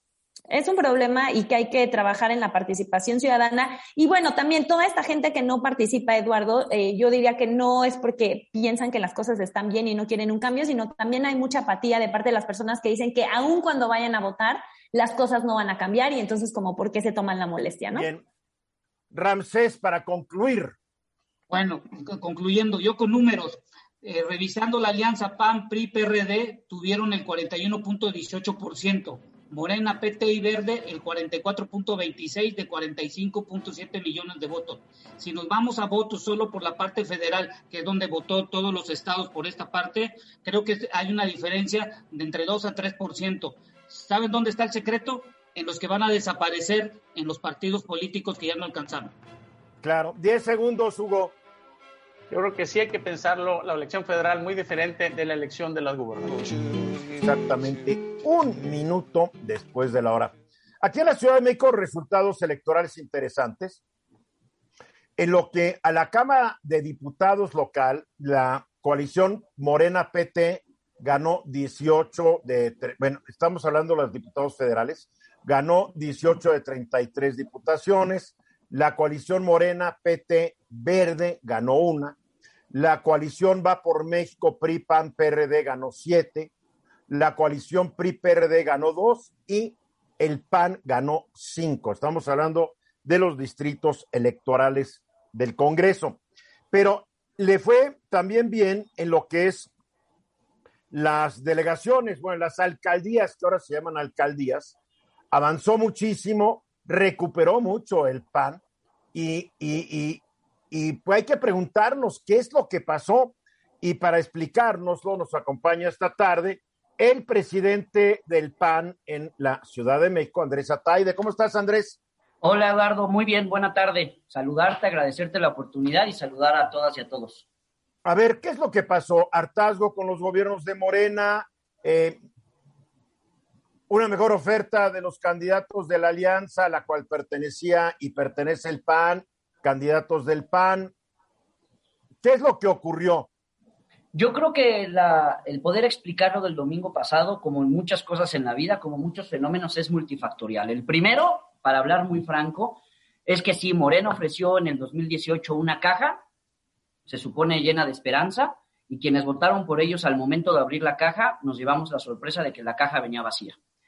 Es un problema y que hay que trabajar en la participación ciudadana. Y bueno, también toda esta gente que no participa, Eduardo, eh, yo diría que no es porque piensan que las cosas están bien y no quieren un cambio, sino también hay mucha apatía de parte de las personas que dicen que aun cuando vayan a votar, las cosas no van a cambiar y entonces como por qué se toman la molestia, ¿no? Bien. Ramsés, para concluir, bueno, concluyendo, yo con números, eh, revisando la alianza PAN, PRI, PRD, tuvieron el 41.18%, Morena, PT y Verde el 44.26 de 45.7 millones de votos. Si nos vamos a votos solo por la parte federal, que es donde votó todos los estados por esta parte, creo que hay una diferencia de entre 2 a 3%. ¿Saben dónde está el secreto? En los que van a desaparecer en los partidos políticos que ya no alcanzaron. Claro, 10 segundos, Hugo. Yo creo que sí hay que pensarlo, la elección federal muy diferente de la elección de las gubernaturas. Exactamente, un minuto después de la hora. Aquí en la Ciudad de México, resultados electorales interesantes. En lo que a la Cámara de Diputados local, la coalición Morena PT ganó 18 de, bueno, estamos hablando de los diputados federales, ganó 18 de 33 diputaciones. La coalición Morena, PT, Verde ganó una. La coalición Va por México, PRI, PAN, PRD ganó siete. La coalición PRI, PRD ganó dos y el PAN ganó cinco. Estamos hablando de los distritos electorales del Congreso. Pero le fue también bien en lo que es las delegaciones, bueno, las alcaldías, que ahora se llaman alcaldías, avanzó muchísimo recuperó mucho el PAN y, y, y, pues hay que preguntarnos qué es lo que pasó. Y para explicárnoslo nos acompaña esta tarde el presidente del PAN en la Ciudad de México, Andrés Ataide. ¿Cómo estás, Andrés? Hola, Eduardo. Muy bien, buena tarde. Saludarte, agradecerte la oportunidad y saludar a todas y a todos. A ver, ¿qué es lo que pasó? Hartazgo con los gobiernos de Morena, eh, una mejor oferta de los candidatos de la alianza a la cual pertenecía y pertenece el PAN, candidatos del PAN. ¿Qué es lo que ocurrió? Yo creo que la, el poder explicarlo del domingo pasado, como en muchas cosas en la vida, como muchos fenómenos, es multifactorial. El primero, para hablar muy franco, es que sí, Moreno ofreció en el 2018 una caja, se supone llena de esperanza, y quienes votaron por ellos al momento de abrir la caja, nos llevamos la sorpresa de que la caja venía vacía.